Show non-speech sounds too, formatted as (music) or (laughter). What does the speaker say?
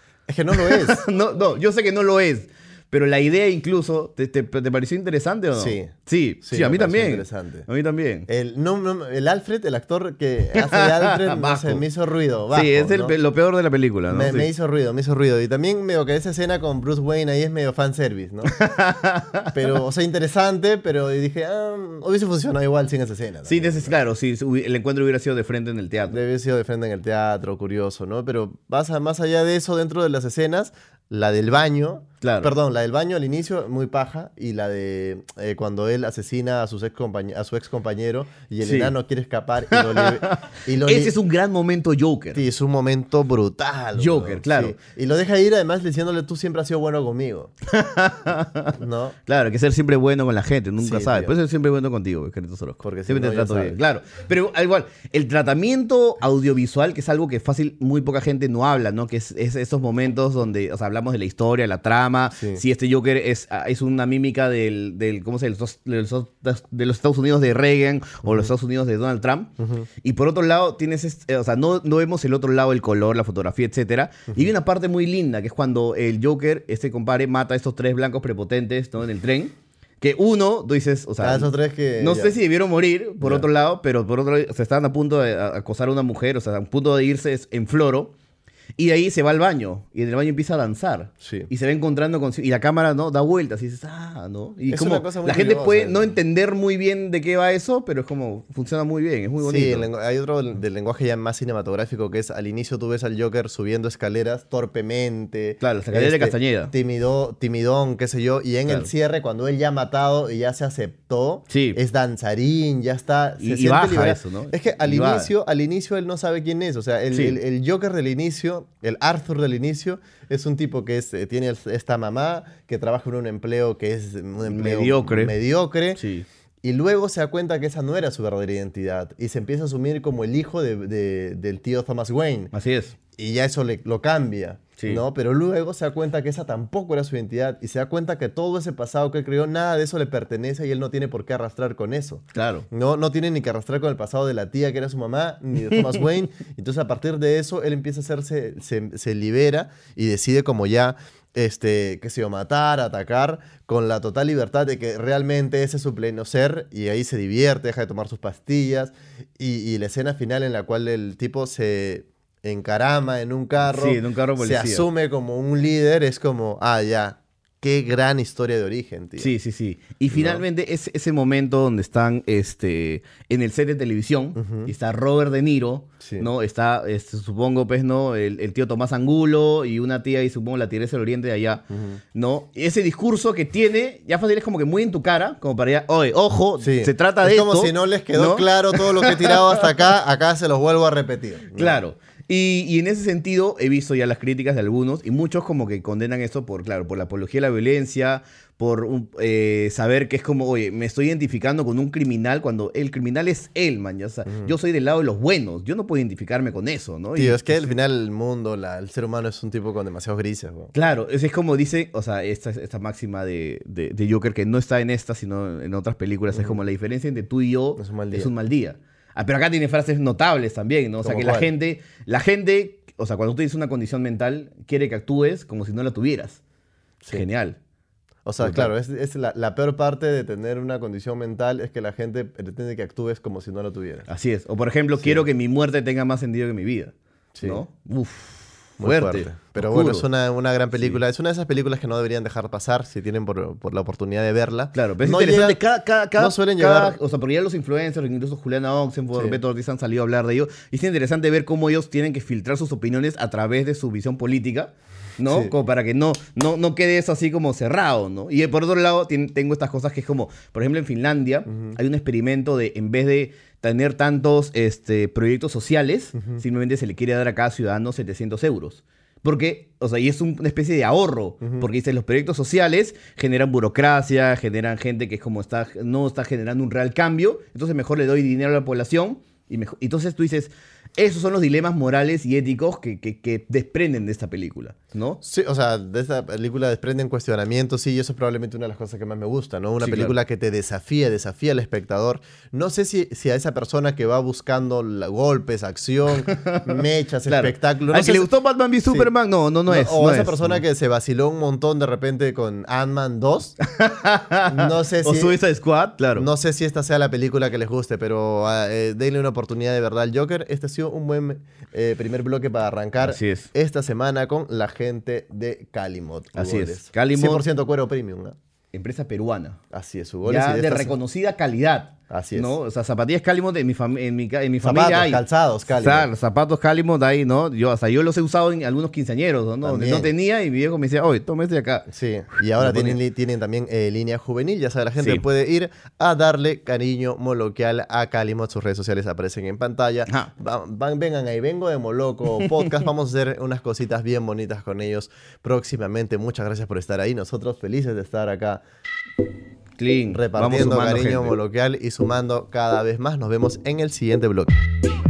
Es que no lo es. (laughs) no, no, yo sé que no lo es. Pero la idea incluso, ¿te, te, te pareció interesante o no? Sí. Sí, sí, Sí, a me mí pareció también. interesante. Eh, A mí también. El, no, no, el Alfred, el actor que hace (laughs) de Alfred, no Bajo. sé, me hizo ruido. bajo, sí, es el ¿no? pe- lo peor de la película, ¿no? me, Sí. me hizo ruido, me hizo ruido. Y también medio que esa escena con Bruce Wayne ahí es medio (laughs) fanservice, ¿no? pero, o sea, interesante, pero dije, ah, hubiese funcionado igual sin esa escena. Sí, también, ese es ¿no? claro, sí, hubi- el encuentro hubiera sido de frente en el teatro. Debe haber sido de frente en el teatro, curioso, ¿no? Pero vas a- más allá de eso, dentro de las escenas, la del baño. Claro. Perdón, la del baño al inicio, muy paja. Y la de eh, cuando él asesina a, sus ex a su ex compañero y el Sí. enano quiere escapar y (laughs) lo, libe- y lo li- Ese es un gran momento Joker. Sí, es un momento brutal. weón. Joker, claro. Y lo deja ir además diciéndole, tú siempre has sido bueno (laughs) conmigo. ¿No? Claro, hay que ser siempre bueno con la gente, nunca Sí, sabes. tío. Por eso es siempre bueno contigo, querido Sorosco. Porque si siempre no, te ya trato bien. sabes. Claro. Pero al igual, el tratamiento audiovisual, que es algo que fácil, muy poca gente no habla, ¿no? Que es, es esos momentos donde o sea, hablamos de la historia, la trama, Sí. si este Joker es, ah, es una mímica del, del ¿cómo se llama? de los- de los- de los Estados Unidos de Reagan o los Estados Unidos de Donald Trump. Y por otro lado, tienes, este- o sea, no, no vemos el otro lado, el color, la fotografía, etcétera. Y hay una parte muy linda, que es cuando el Joker, este compadre, mata a estos tres blancos prepotentes, ¿no? En el tren. Que uno, tú dices, o sea, Ah, esos tres que- no ya. sé si debieron morir, por Ya. otro lado, pero por otro lado, se estaban a punto de a- acosar a una mujer, o sea, a punto de irse es- en floro. Y de ahí se va al baño, y en el baño empieza a danzar. Sí. Y se va encontrando con... Y la cámara, ¿no? Da vueltas y dices, ah, ¿no? Y Es como una cosa muy la gente curiosa puede eso. no entender muy bien de qué va eso, pero es como, funciona muy bien, es muy bonito. Sí, el lengu- hay otro del del lenguaje ya más cinematográfico que es al inicio tú ves al Joker subiendo escaleras torpemente. Este, Claro, las escaleras de Castañeda. timidó- timidón, qué sé yo. Y en Claro. el cierre, cuando él ya ha matado y ya se aceptó, Sí. es danzarín, ya está. Y- se y siente baja liberado. eso, ¿no? Es que al Y baja. inicio, al inicio él no sabe quién es. O sea, el, Sí. el- el Joker del inicio, el Arthur del inicio, es un tipo que es, eh, tiene esta mamá que trabaja en un empleo que es un empleo Mediocre. mediocre. Sí. Y luego se da cuenta que esa no era su verdadera identidad. Y se empieza a asumir como el hijo de- de- del tío Thomas Wayne. Así es. Y ya eso le, lo cambia. Sí. ¿no? Pero luego se da cuenta que esa tampoco era su identidad. Y se da cuenta que todo ese pasado que él creó, nada de eso le pertenece y él no tiene por qué arrastrar con eso. Claro. No, no tiene ni que arrastrar con el pasado de la tía que era su mamá, ni de (laughs) Thomas Wayne. Entonces, a partir de eso, él empieza a hacerse, se, se libera y decide como ya, este, qué sé yo, matar, atacar, con la total libertad de que realmente ese es su pleno ser y ahí se divierte, deja de tomar sus pastillas. Y, y la escena final en la cual el tipo se encarama en un carro, Sí, en un carro policía. se asume como un líder, es como, ah, ya, qué gran historia de origen, tío. Sí, sí, sí. Y finalmente es ese momento donde están este, en el set de televisión y está Robert De Niro, Sí. ¿no? Está, este, supongo, pues, ¿no? El, el tío Tomás Angulo y una tía y supongo la tigresa del oriente de allá, ¿no? Y ese discurso que tiene, ya fácil es como que muy en tu cara, como para ya, oye, ojo, Sí. se trata de es esto. como si no les quedó ¿no? claro todo lo que he tirado (laughs) hasta acá, acá se los vuelvo a repetir. ¿no? Claro. Y, y en ese sentido he visto ya las críticas de algunos y muchos como que condenan esto por, claro, por la apología de la violencia, por un- eh, saber que es como, oye, me estoy identificando con un criminal cuando el criminal es él, man. ya, o sea, Yo soy del lado de los buenos, yo no puedo identificarme con eso, ¿no? Y- Tío, es que al final el mundo, la- el ser humano es un tipo con demasiados grises, weón. Claro, es, es como dice, o sea, esta, esta máxima de, de- de Joker que no está en esta, sino en otras películas, es como la diferencia entre tú y yo Es un mal día. día. Ah, pero acá tiene frases notables también, ¿no? O sea, ¿Cómo que la cuál? gente, la gente, o sea, cuando tú tienes una condición mental, quiere que actúes como si no la tuvieras. Genial. O sea, Brutal. claro, es, es la, la peor parte de tener una condición mental es que la gente pretende que actúes como si no la tuvieras. Así es. O por ejemplo, quiero que mi muerte tenga más sentido que mi vida. Sí. ¿No? Uf. Muy Fuerte. Pero oscuro. bueno, es una, una gran película. Es una de esas películas que no deberían dejar pasar si tienen por, por la oportunidad de verla. Claro, pero es no interesante. llega- cada, cada, cada- no suelen cada- llegar. O sea, porque ya los influencers, incluso Juliana Oxenford, Sí. Beto Ortiz han salido a hablar de ello. Y es interesante ver cómo ellos tienen que filtrar sus opiniones a través de su visión política, ¿no? Sí. Como para que no, no, no quede eso así como cerrado, ¿no? Y eh, por otro lado, tien- tengo estas cosas que es como, por ejemplo, en Finlandia hay un experimento de, en vez de tener tantos este, proyectos sociales, simplemente se le quiere dar a cada ciudadano 700 euros. Porque, o sea, y es un- una especie de ahorro, porque dicen los proyectos sociales generan burocracia, generan gente que es como está, no está generando un real cambio, entonces mejor le doy dinero a la población. Y mejo- entonces tú dices, esos son los dilemas morales y éticos que, que- que desprenden de esta película, ¿no? Sí, o sea, de esta película desprenden cuestionamientos, sí, y eso es probablemente una de las cosas que más me gusta, ¿no? Una Sí, película que te desafía, desafía al espectador. No sé si, si a esa persona que va buscando la- (laughs) golpes, acción, mechas, Claro. espectáculo. Al no que sé le si- gustó Batman v Superman, no, no, no, es. O no esa es, persona ¿no? que se vaciló un montón de repente con (laughs) Ant-Man 2. No sé Ah, O si. Suicide Squad, claro. No sé si esta sea la película que les guste, pero ah, eh, denle una oportunidad de verdad al Joker. Este ha sido un buen eh, primer bloque para arrancar Así es. esta semana con la gente de Calimot. Así es. Calimot. Calimot. 100% cuero premium. ¿no? Empresa peruana. Así es, Hugo. Ya de reconocida calidad. Así es. ¿no? O sea, zapatillas Calimont en mi, fam- en mi, ca- en mi Zapatos, familia hay. calzados Calimot. Claro, zapatos Calimont ahí, ¿no? Yo, hasta yo los he usado en algunos quinceañeros, ¿no? Donde También. no tenía y mi viejo me decía, oye, toma este de acá. Sí, y ahora Me pone- tienen, li- tienen también eh, línea juvenil, ya sabe, la gente Sí. puede ir a darle cariño moloquial a Calimot, sus redes sociales aparecen en pantalla. Ajá. Va- van- vengan ahí, vengo (laughs) de Moloco Podcast, vamos a hacer unas cositas bien bonitas con ellos próximamente. Muchas gracias por estar ahí, nosotros felices de estar acá Clean. repartiendo Vamos sumando cariño gente. moloquial y sumando cada vez más. Nos vemos en el siguiente bloque.